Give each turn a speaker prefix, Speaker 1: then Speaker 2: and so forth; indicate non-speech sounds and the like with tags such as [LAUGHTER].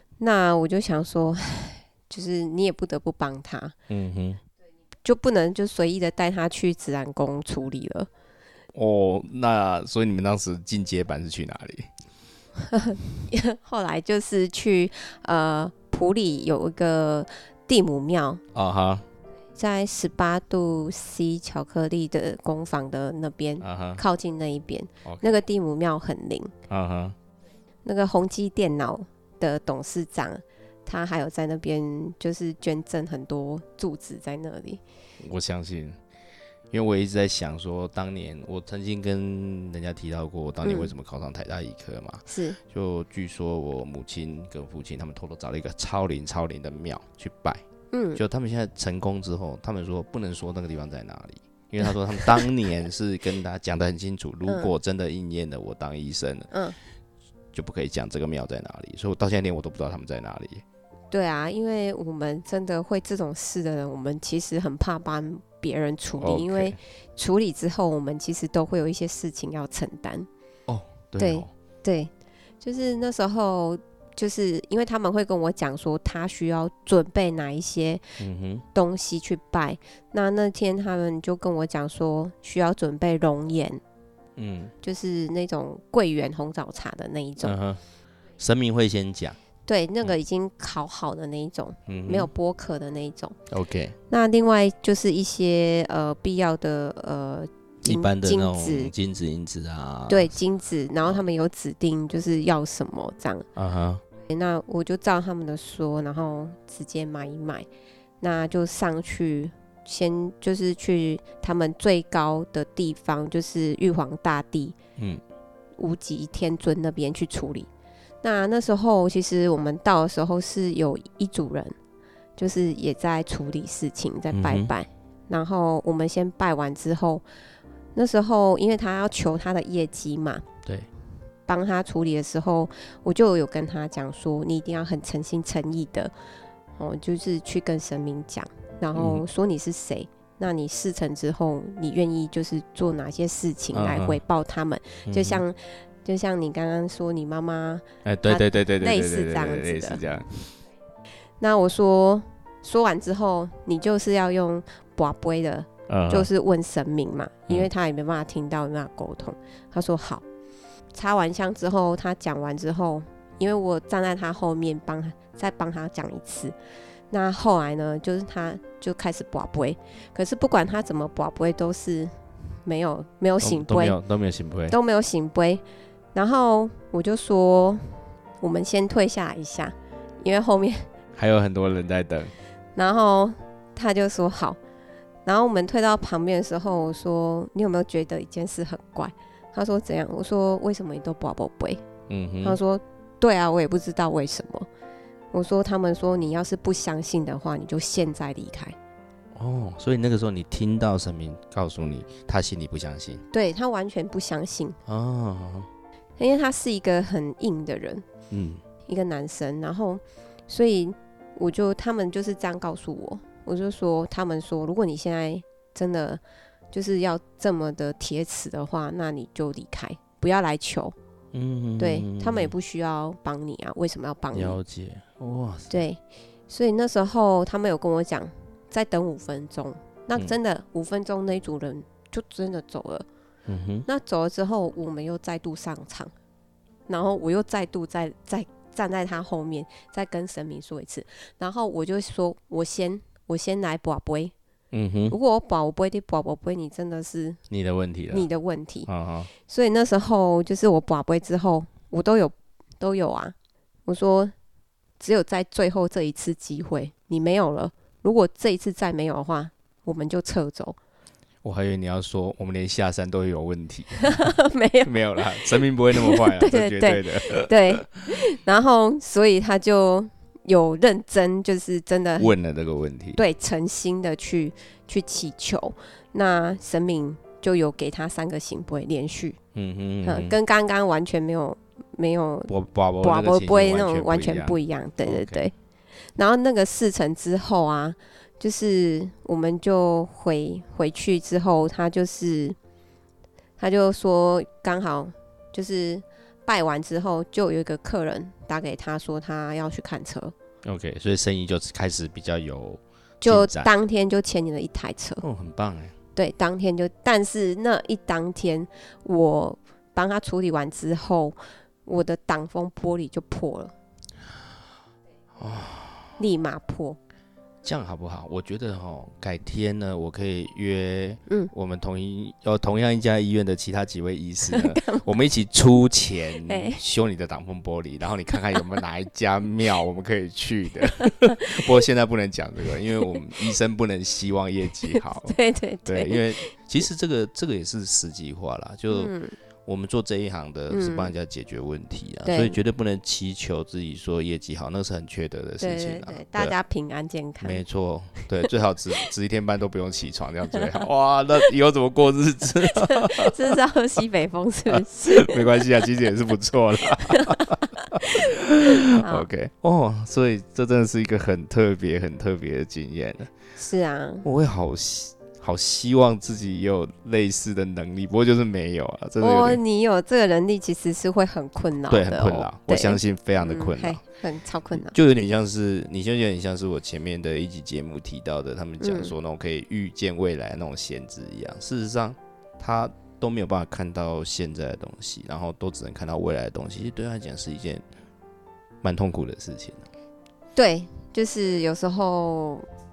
Speaker 1: 那我就想说，唉就是你也不得不帮他，
Speaker 2: 嗯哼。
Speaker 1: 就不能就随意的带他去自然宫处理了。 [LAUGHS]
Speaker 2: 哦，那所以你们当时进阶版是去哪里？
Speaker 1: 后来就是去呃普里有一个地母庙，
Speaker 2: 啊哈，
Speaker 1: 在十八度 C 巧克力的工坊的那边，
Speaker 2: 啊哈，
Speaker 1: 靠近那一边
Speaker 2: OK
Speaker 1: 那个地母庙很灵。
Speaker 2: 啊哈，
Speaker 1: 那个宏基电脑的董事长，他还有在那边就是捐赠很多柱子在那里。
Speaker 2: 我相信，因为我一直在想说，当年我曾经跟人家提到过，我当年
Speaker 1: 嗯
Speaker 2: 为什么考上台大医科嘛？
Speaker 1: 是，
Speaker 2: 就据说我母亲跟父亲他们偷偷找了一个超灵超灵的庙去拜，
Speaker 1: 嗯，
Speaker 2: 就他们现在成功之后，他们说不能说那个地方在哪里，因为他说他们当年是跟大家讲得很清
Speaker 1: [LAUGHS]
Speaker 2: 楚，如果真的应验了我当医生了，
Speaker 1: 嗯，
Speaker 2: 就不可以讲这个庙在哪里，所以我到现在连我都不知道他们在哪里。
Speaker 1: 对啊，因为我们真的会这种事的人，我们其实很怕帮别人处理
Speaker 2: 哦 OK
Speaker 1: 因为处理之后，我们其实都会有一些事情要承担。
Speaker 2: 对
Speaker 1: 对
Speaker 2: 哦，
Speaker 1: 对，就是那时候。就是因为他们会跟我讲说，他需要准备哪一些
Speaker 2: 嗯哼，
Speaker 1: 东西去拜。那那天他们就跟我讲说，需要准备龙眼，
Speaker 2: 嗯，
Speaker 1: 就是那种桂圆红枣茶的那一种，
Speaker 2: 嗯哼，神明会先讲，
Speaker 1: 对，那个已经烤好的那一种，
Speaker 2: 嗯哼，
Speaker 1: 没有剥壳的那一种。
Speaker 2: OK，
Speaker 1: 那另外就是一些呃必要的呃
Speaker 2: 一
Speaker 1: 金
Speaker 2: 般的那
Speaker 1: 金
Speaker 2: 种
Speaker 1: 子，
Speaker 2: 金子银子啊，
Speaker 1: 对，金子，然后他们有指定就是要什么这样，
Speaker 2: 啊哈，
Speaker 1: 那我就照他们的说，然后直接买一买，那就上去。先就是去他们最高的地方，就是玉皇大帝，
Speaker 2: 嗯
Speaker 1: 无极天尊那边去处理。那那时候其实我们到的时候是有一组人，就是也在处理事情，在拜
Speaker 2: 嗯哼
Speaker 1: 拜。然后我们先拜完之后，那时候因为他要求他的业绩嘛，
Speaker 2: 对，
Speaker 1: 帮他处理的时候，我就有跟他讲说，你一定要很诚心诚意的，哦，就是去跟神明讲，然后
Speaker 2: 嗯
Speaker 1: 说你是谁。那你事成之后，你愿意就是做哪些事情
Speaker 2: 嗯
Speaker 1: 来
Speaker 2: 嗯
Speaker 1: 回报他们？
Speaker 2: 嗯
Speaker 1: 就
Speaker 2: 哼
Speaker 1: 像就像你刚刚说你妈妈，
Speaker 2: 哎，对
Speaker 1: 啊
Speaker 2: 对对对对，
Speaker 1: 类
Speaker 2: 对
Speaker 1: 似
Speaker 2: 对
Speaker 1: 这
Speaker 2: 对
Speaker 1: 样
Speaker 2: 对
Speaker 1: 子
Speaker 2: 类
Speaker 1: 的
Speaker 2: 似这样，
Speaker 1: 那我说说完之后，你就是要用卜杯的，
Speaker 2: 嗯
Speaker 1: 就
Speaker 2: 哼
Speaker 1: 是问神明嘛，
Speaker 2: 嗯
Speaker 1: 因为他也没办法听到，没办法沟通。他说好。插完香之后，他讲完之后，因为我站在他后面帮他再帮他讲一次。那后来呢，就是他就开始卜杯，可是不管他怎么卜杯，都是没有没有醒
Speaker 2: 都没
Speaker 1: 杯，
Speaker 2: 有都没有醒杯，
Speaker 1: 都没有醒杯。然后我就说，我们先退下来一下，因为后面， [LAUGHS]
Speaker 2: 还有很多人在等。
Speaker 1: 然后他就说好。然后我们退到旁边的时候，我说你有没有觉得一件事很怪？他说怎样？我说为什么你都不宝杯？
Speaker 2: 嗯
Speaker 1: 他
Speaker 2: 哼，
Speaker 1: 说：“对啊，我也不知道为什么。”我说：“他们说你要是不相信的话，你就现在离开。
Speaker 2: 哦，所以那个时候你听到神明告诉你，他心里不相信
Speaker 1: 对”他完全不相信，
Speaker 2: 哦，
Speaker 1: 因为他是一个很硬的人，
Speaker 2: 嗯，
Speaker 1: 一个男生。然后，所以我就他们就是这样告诉我，我就说他们说，如果你现在真的就是要这么的铁齿的话，那你就离开，不要来求。
Speaker 2: 嗯，
Speaker 1: 对他们也不需要帮你啊，为什么要帮你？
Speaker 2: 了解，哇塞，
Speaker 1: 对，所以那时候他们有跟我讲，再等五分钟。那
Speaker 2: 嗯
Speaker 1: 真的五、分钟，那一组人就真的走了。
Speaker 2: 嗯哼，
Speaker 1: 那走了之后，我们又再度上场，然后我又再度再再站在他后面，再跟神明说一次。然后我就说，我先我先来保杯，
Speaker 2: 嗯哼，
Speaker 1: 如果我保杯的保保杯，你真的是
Speaker 2: 你的问题了，
Speaker 1: 你的问题。
Speaker 2: 啊哈，
Speaker 1: 所以那时候就是我保杯之后，我都有都有啊。我说，只有在最后这一次机会，你没有了。如果这一次再没有的话，我们就撤走。 [LAUGHS]
Speaker 2: 我还以为你要说我们连下山都有问
Speaker 1: [LAUGHS]
Speaker 2: 题，
Speaker 1: 没有
Speaker 2: 没有啦，神明不会那么坏啊，
Speaker 1: [LAUGHS] 对
Speaker 2: 这绝
Speaker 1: 对对
Speaker 2: 的。
Speaker 1: 对， [LAUGHS] 然后所以他就有认真，就是真的
Speaker 2: 问了这个问题，
Speaker 1: 对诚心的去去祈求。那神明就有给他三个行不会连续，
Speaker 2: 嗯哼，
Speaker 1: 嗯，跟刚刚完全没有没有
Speaker 2: 我宝宝
Speaker 1: 寡
Speaker 2: 不
Speaker 1: 不会那种完全不
Speaker 2: 一
Speaker 1: 一样，对对
Speaker 2: OK
Speaker 1: 对。然后那个事成之后啊，就是我们就回回去之后，他就是他就说刚好就是拜完之后，就有一个客人打给他说他要去看车，
Speaker 2: 样 OK，所以生意就开始比较有
Speaker 1: 就
Speaker 2: 进展
Speaker 1: 当天就签了一台车，
Speaker 2: 哦，很棒哎，
Speaker 1: 对，当天就，但是那一当天我帮他处理完之后，我的挡风玻璃就破了，
Speaker 2: 啊
Speaker 1: 立马破，
Speaker 2: 这样好不好？我觉得哦，改天呢，我可以约
Speaker 1: 嗯
Speaker 2: 我们同一呃同样一家医院的其他几位医
Speaker 1: [LAUGHS]
Speaker 2: 师呢，我们一起出钱
Speaker 1: 哎
Speaker 2: 修你的挡风玻璃，然后你看看有没有哪一家
Speaker 1: [LAUGHS]
Speaker 2: 庙我们可以去的。不过现在不能讲这个，因为我们医生不能希望业绩好。
Speaker 1: 对 [LAUGHS] 对
Speaker 2: 对，因为其实这个这个也是实际化啦，就
Speaker 1: 嗯，
Speaker 2: 我们做这一行的是
Speaker 1: 嗯
Speaker 2: 帮人家解决问题啊，
Speaker 1: 对
Speaker 2: 所以绝对不能祈求自己说业绩好，那是很缺德的
Speaker 1: 对
Speaker 2: 事情
Speaker 1: 对
Speaker 2: 啊。
Speaker 1: 对，
Speaker 2: 啊
Speaker 1: 大家平安健康。
Speaker 2: 没错，对，最好值值一天班都不用起床，这样最好。哇，那以后怎么过日
Speaker 1: [LAUGHS]
Speaker 2: 子？
Speaker 1: 这是要喝西北风
Speaker 2: [LAUGHS]
Speaker 1: 是不是？
Speaker 2: 没关系啊，其实也是不错啦。
Speaker 1: 好
Speaker 2: OK，哦，所以这真的是一个很特别、很特别的经验。
Speaker 1: 是啊，
Speaker 2: 我会好希好希望自己也有类似的能力，不过就是没有啊，真的有
Speaker 1: 哦，
Speaker 2: 点、
Speaker 1: 你有这个能力，其实是会很困扰的、
Speaker 2: 对，
Speaker 1: 哦，
Speaker 2: 很困扰。我
Speaker 1: 对
Speaker 2: 相信非常的
Speaker 1: 嗯
Speaker 2: 困扰。嗯
Speaker 1: 嘿很超困扰。
Speaker 2: 就有点像是，你就有点像是我前面的一集节目提到的，他们讲说那种可以预见未来那种先知一样。事实上，他都没有办法看到现在的东西，然后都只能看到未来的东西，其实对他来讲是一件蛮痛苦的事情。
Speaker 1: 对，就是有时候